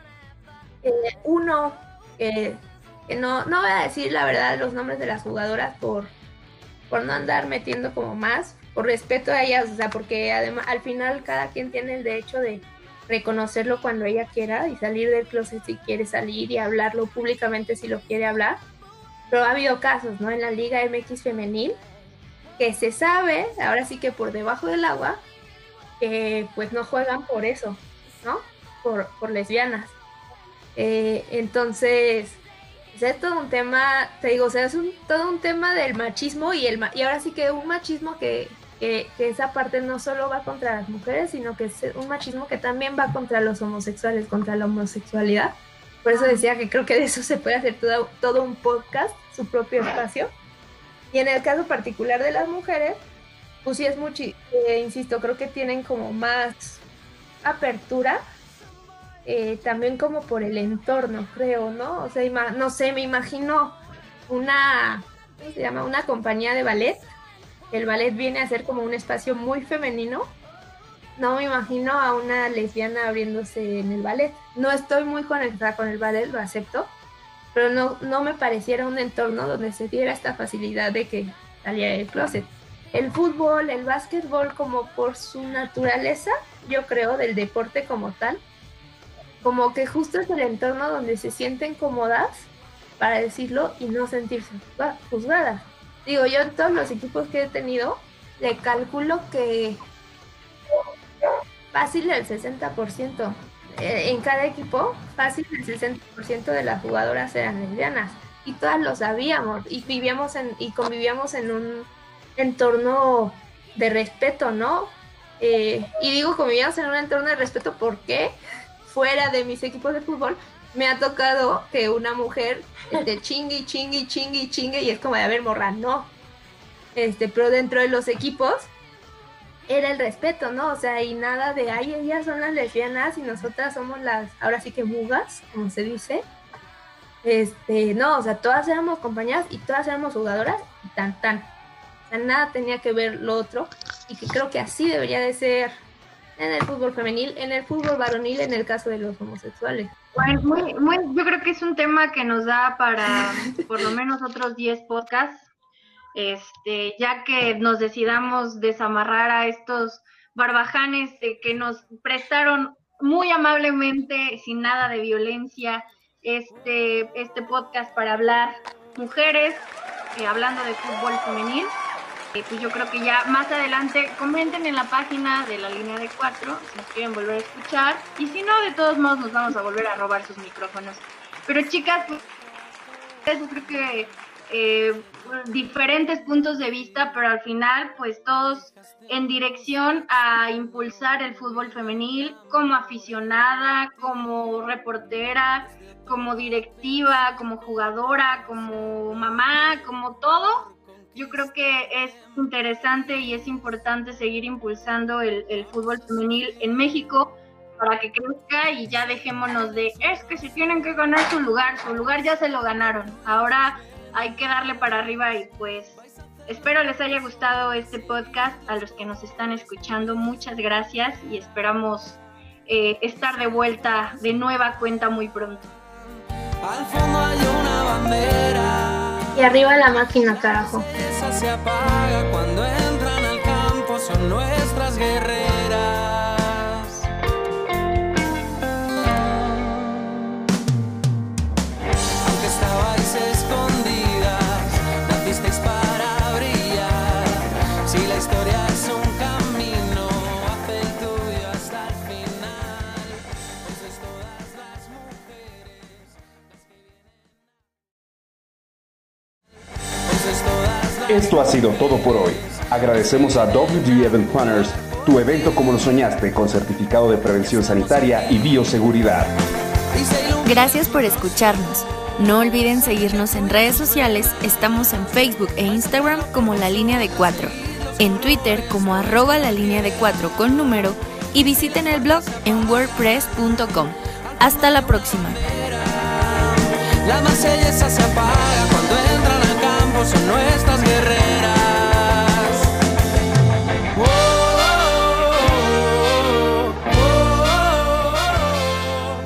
eh, uno, eh, que no, no voy a decir la verdad los nombres de las jugadoras por, por no andar metiendo como más, por respeto a ellas, o sea, porque además al final cada quien tiene el derecho de reconocerlo cuando ella quiera y salir del closet si quiere salir y hablarlo públicamente si lo quiere hablar. Pero ha habido casos, ¿no? En la Liga MX femenil que se sabe, ahora sí que por debajo del agua, que pues no juegan por eso, ¿no? Por, por lesbianas. Eh, entonces, pues, es todo un tema, te digo, o sea, es un, todo un tema del machismo y, el, y ahora sí que un machismo que, que, que esa parte no solo va contra las mujeres, sino que es un machismo que también va contra los homosexuales, contra la homosexualidad. Por eso decía que creo que de eso se puede hacer todo, todo un podcast, su propio espacio. Y en el caso particular de las mujeres, pues sí es mucho, eh, insisto, creo que tienen como más apertura, eh, también como por el entorno, creo, ¿no? O sea, no sé, me imagino una, ¿cómo se llama? Una compañía de ballet. El ballet viene a ser como un espacio muy femenino. No me imagino a una lesbiana abriéndose en el ballet. No estoy muy conectada con el ballet, lo acepto, pero no, no me pareciera un entorno donde se diera esta facilidad de que saliera del closet. El fútbol, el básquetbol, como por su naturaleza, yo creo, del deporte como tal, como que justo es el entorno donde se sienten cómodas, para decirlo, y no sentirse juzga- juzgadas. Digo, yo en todos los equipos que he tenido, le calculo que fácil el 60%. Eh, en cada equipo, fácil el 60% de las jugadoras eran lesbianas. Y todas lo sabíamos. Y vivíamos en, y convivíamos en un entorno de respeto, ¿no? Eh, y digo convivíamos en un entorno de respeto porque fuera de mis equipos de fútbol me ha tocado que una mujer este, chingue, chingue, chingue, chingue y es como de, a ver, morra, no. Este, pero dentro de los equipos era el respeto, ¿no? O sea, y nada de, ay, ellas son las lesbianas y nosotras somos las, ahora sí que mugas, como se dice. Este, no, o sea, todas éramos compañeras y todas éramos jugadoras y tan tan. O sea, nada tenía que ver lo otro y que creo que así debería de ser en el fútbol femenil, en el fútbol varonil, en el caso de los homosexuales. Bueno, muy, muy, yo creo que es un tema que nos da para por lo menos otros 10 podcasts, este, ya que nos decidamos desamarrar a estos barbajanes que nos prestaron muy amablemente, sin nada de violencia, este, este podcast para hablar mujeres, eh, hablando de fútbol femenil. Eh, pues yo creo que ya más adelante comenten en la página de la línea de cuatro si nos quieren volver a escuchar. Y si no, de todos modos nos vamos a volver a robar sus micrófonos. Pero chicas, pues yo creo que eh, diferentes puntos de vista, pero al final, pues todos en dirección a impulsar el fútbol femenil como aficionada, como reportera, como directiva, como jugadora, como mamá, como todo. Yo creo que es interesante y es importante seguir impulsando el, el fútbol femenil en México para que crezca y ya dejémonos de, es que se tienen que ganar su lugar, su lugar ya se lo ganaron. Ahora hay que darle para arriba y pues espero les haya gustado este podcast. A los que nos están escuchando, muchas gracias y esperamos eh, estar de vuelta de nueva cuenta muy pronto. Al fondo hay una bandera. Y arriba la máquina, carajo. Esa se apaga cuando entran al campo, son nuestras guerreras. Esto ha sido todo por hoy. Agradecemos a WD Event Planners, tu evento como lo soñaste, con certificado de prevención sanitaria y bioseguridad. Gracias por escucharnos. No olviden seguirnos en redes sociales. Estamos en Facebook e Instagram como La Línea de 4, en Twitter como arroba la línea de 4 con número y visiten el blog en wordpress.com. Hasta la próxima. La más belleza se apaga cuando entran al campo, son nuestras guerreras.